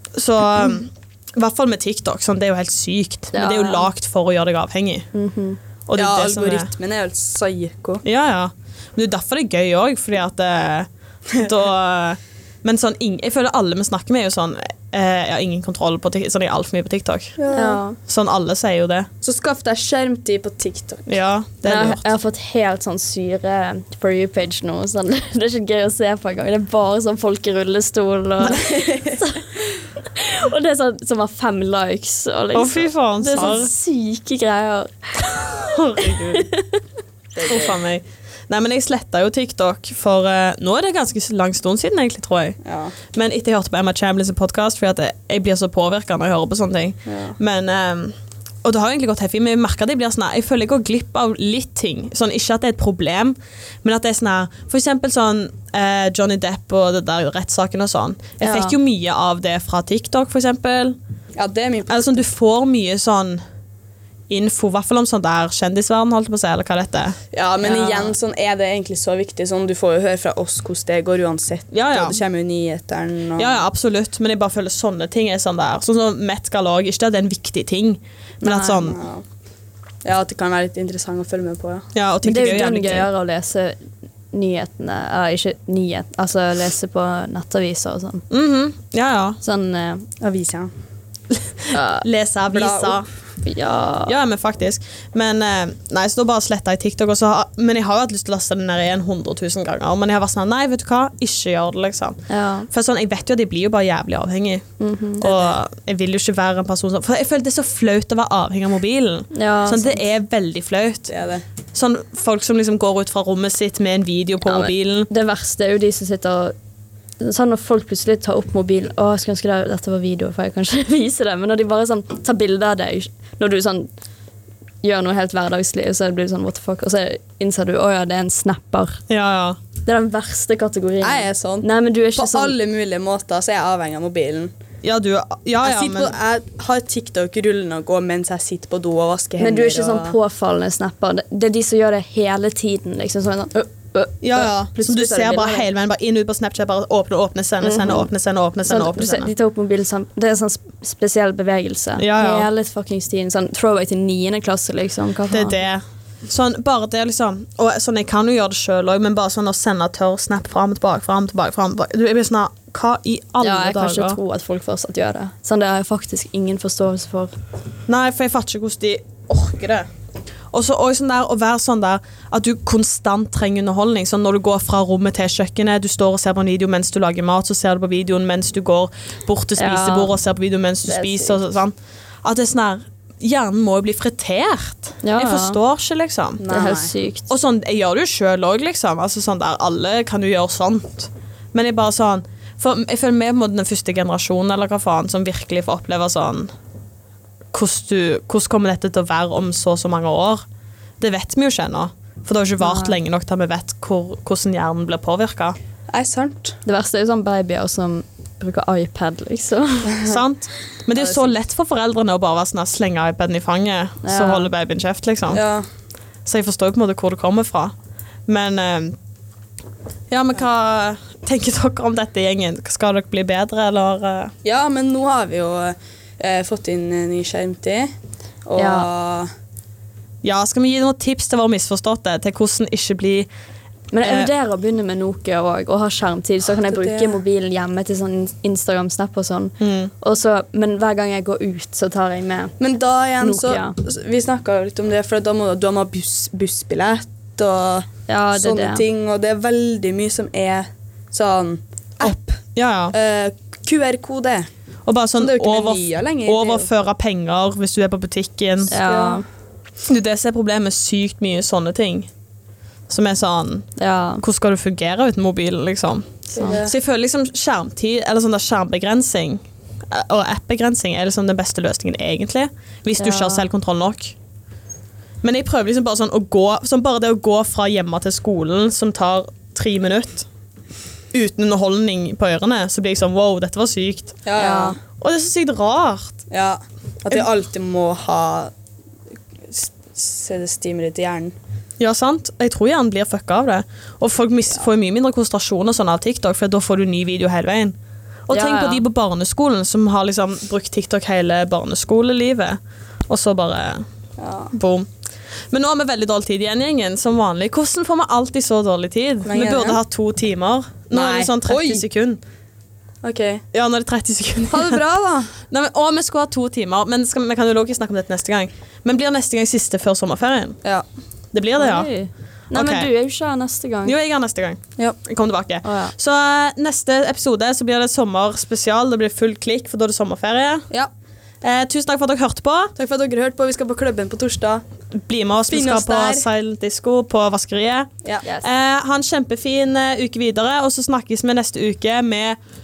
Så um, i hvert fall med TikTok. Sånn, det er jo helt sykt. Men Ja, det er jo ja. lagd for å gjøre deg avhengig. mhm. Og det er ja, det som er- algoritmen er helt psyko. Ja, ja. Men det er derfor det er gøy òg, fordi at eh, da Men sånn, ing- jeg føler alle vi snakker med, er jo sånn eh, Jeg har ingen kontroll på TikTok. Sånn, jeg er altfor mye på TikTok. ja. Sånn, alle sier jo det. Så skaff deg skjermtid på TikTok. Ja, det er jeg, lurt. jeg har fått helt sånn syre for you-page nå. Sånn, det er ikke gøy å se på engang. Det er bare sånn folk i rullestol og så, Og det er sånn som har fem likes. Og Å, liksom. fy faen, det er Sar. sånn syke greier. Herregud. Huff a meg. Nei, men jeg sletta jo TikTok, for eh, nå er det ganske lang stund siden, egentlig, tror jeg. Ja. Men etter jeg hørte på Emma Chamberlains podkast, fordi at jeg, jeg blir så påvirka når jeg hører på sånne ting. Men eh, Og det har jo egentlig gått helt fint, men jeg merker at jeg blir sånn her- Jeg føler jeg går glipp av litt ting. Sånn, Ikke at det er et problem, men at det er sånn her For eksempel sånn eh, Johnny Depp og det der rettssaken og sånn. Jeg Ja. fikk jo mye av det fra TikTok, for eksempel. ja, det er mye Eller sånn, du får mye sånn info, i hvert fall om sånn der kjendisverden, holdt jeg på å si, eller hva dette er. Ja, men Ja. igjen, sånn er det egentlig så viktig. Sånn, du får jo høre fra oss hvordan det går uansett. Ja, ja. Og det kommer jo nyhetene. Og... Ja, ja, absolutt, men jeg bare føler sånne ting er sånn der. Sånn som Met Gala også, ikke at det er en viktig ting, men at Nei. sånn Ja. ja, at det kan være litt interessant å følge med på. Ja. Ja, og Men TikTok det er jo jævlig den gøy. gøyere å lese nyhetene Eller ikke nyhet, altså lese på nettaviser og sånn. Mhm, Ja, ja. Sånn eh, Avisa. ja, Lese Bla aviser. opp. ja. Ja, men faktisk. Men eh, nei, så da bare sletta jeg TikTok. Og så har, men jeg har jo hatt lyst til å laste den ned igjen 100 000 ganger. Men jeg har vært sånn Nei, vet du hva, ikke gjør det, liksom. Ja. For sånn, Jeg vet jo at jeg blir jo bare jævlig avhengig. Mhm, Og jeg vil jo ikke være en person som For jeg føler det er så flaut å være avhengig av mobilen. Ja, sånn, Det er veldig flaut. Det er det. Sånn, Folk som liksom går ut fra rommet sitt med en video på Ja, men- mobilen. Det verste er jo de som sitter og Sånn Når folk plutselig tar opp mobil Å, jeg skulle ønske det, dette var video, for jeg kan ikke vise det. Men når de bare sånn, tar bilde av deg når du sånn gjør noe helt hverdagslig, så blir du sånn what the fuck, og så innser du å ja, det er en snapper. Ja, ja. Det er den verste kategorien. Jeg er sånn. Nei, men du er På ikke sånn. alle mulige måter så er jeg avhengig av mobilen. Ja, du, ja, Jeg, ja, sitter men, på, jeg har TikTok rullende og går mens jeg sitter på do og vasker hender. Men du er ikke sånn og- påfallende snapper. Det- Det er de som gjør det hele tiden, liksom. Sånn, sånn, «Ø, ø, ø». ja, ja. Som du Plutselig tar ser bilder av bare det. hele veien bare inn og ut på Snapchat. Bare åpne, åpne, sende, sende, åpne, sende, åpne, sende. Sånn, åpne, du ser, sende. de tar opp mobilen sammen. Det er en sånn sp- spesiell bevegelse. Ja, ja. Hele fuckings tiden. Sånn throwaway til niende klasse, liksom. Hva Det er faen? det. Sånn, bare det, liksom. Og sånn, jeg kan jo gjøre det sjøl òg, men bare sånn å sende tørr snap fram og tilbake, fram og tilbake, fram og tilbake. Du, jeg blir sånn her, Hva i alle ja, jeg kan dager? ikke tro at folk fortsatt gjør det. Sånn, Det har jeg faktisk ingen forståelse for. Nei, for jeg fatter ikke hvordan de orker det. Og så også sånn der, å være sånn der at du konstant trenger underholdning. Sånn når du går fra rommet til kjøkkenet, du står og ser på en video mens du lager mat, så ser du på videoen mens du går bort til Ja. spisebordet og ser på videoen mens du Det er spiser. Og sånn. At det er sånn her Hjernen må jo bli fritert. Ja, Jeg ja. forstår ikke, liksom. Det er Nei, helt nei. sykt. Og sånn, jeg gjør det jo sjøl òg, liksom. Altså, sånn der, alle kan jo gjøre sånt. Men jeg bare sånn For jeg føler vi er den første generasjonen eller hva faen, som virkelig får oppleve sånn hvordan, du, hvordan kommer dette til å være om så og så mange år? Det vet vi jo ikke ennå. For det har jo ikke vart Nei. lenge nok til at vi vet hvor, hvordan hjernen blir påvirka. Nei, sant. Det verste er jo sånn babyer som bruker iPad, liksom. Sant? Men det er jo så lett for foreldrene å bare være sånn, her, slenge iPaden i fanget, så Ja. holder babyen kjeft, liksom. Ja. Så jeg forstår jo på en måte hvor det kommer fra. Men eh, Ja, men hva tenker dere om dette gjengen? Skal dere bli bedre, eller eh? ja, men nå har vi jo eh, fått inn eh, ny skjermtid. Og Ja. Ja, skal vi gi noen tips til våre misforståtte? Til hvordan ikke bli Men jeg Eh. vurderer å begynne med Nokia òg, og ha skjermtid. Så kan jeg Det- bruke mobilen hjemme til sånn Instagram, Snap og sånn. Mm. Og så, men hver gang jeg går ut, så tar jeg med Men da igjen, så Nokia. Vi snakka litt om det, for da må du ha med buss, bussbillett og Ja, det er sånne det. ting. Og det er veldig mye som er sånn app. Ja, ja. eh, QR-kode. Og bare sånn det er jo ikke over, menyer lenger, det er jo- overføre penger hvis du er på butikken. Ja. Du, det som er problemet med sykt mye sånne ting. Som er sånn ja. Hvordan skal du fungere uten mobilen, liksom? Sånn. Det- Så jeg føler liksom skjermtid, eller sånn der skjermbegrensning eh, og app-begrensning er liksom den beste løsningen egentlig, hvis du Ja. ikke har selvkontroll nok. Men jeg prøver liksom bare sånn å gå, sånn bare det å gå fra hjemme til skolen som tar tre minutter, uten underholdning på ørene, så blir jeg sånn, wow, dette var sykt. Ja, ja. Og det er så sykt rart. ja. At vi alltid må ha s- s- stimuli til hjernen. Ja, sant? Jeg tror gjerne blir fucka av det. Og folk mis får mye mindre konsentrasjon og sånn av TikTok, for da får du ny video hele veien. Og Ja, tenk på ja. de på barneskolen som har liksom brukt TikTok hele barneskolelivet, og så bare Ja. boom. Men nå har vi veldig dårlig tid igjen, gjengen, som vanlig. Hvordan får vi alltid så dårlig tid? Hvor lenge Vi er det burde igjen? ha to timer. Nå er Nei. det sånn 30 Oi. sekunder. OK. Ja, nå er det 30 sekunder. Ha det bra, da. Nei, men, og vi skulle ha to timer, men skal, vi kan jo logisk snakke om dette neste gang. Men blir neste gang siste før sommerferien? Ja. Det blir det, ja. Oi. Nei, men Ok. du er jo ikke her neste gang. Jo, jeg er neste gang. Ja. Jeg kommer tilbake. Å, ja. Så eh, neste episode så blir det sommerspesial. Det blir fullt klikk, for da er det sommerferie. ja. Eh, tusen takk for at dere hørte på. Takk for at dere hørte på. Vi skal på klubben på torsdag. Bli med oss. Vi Finn skal oss på der. Silent Disco på Vaskeriet. Ja. Yes. Eh, ha en kjempefin eh, uke videre, og så snakkes vi neste uke med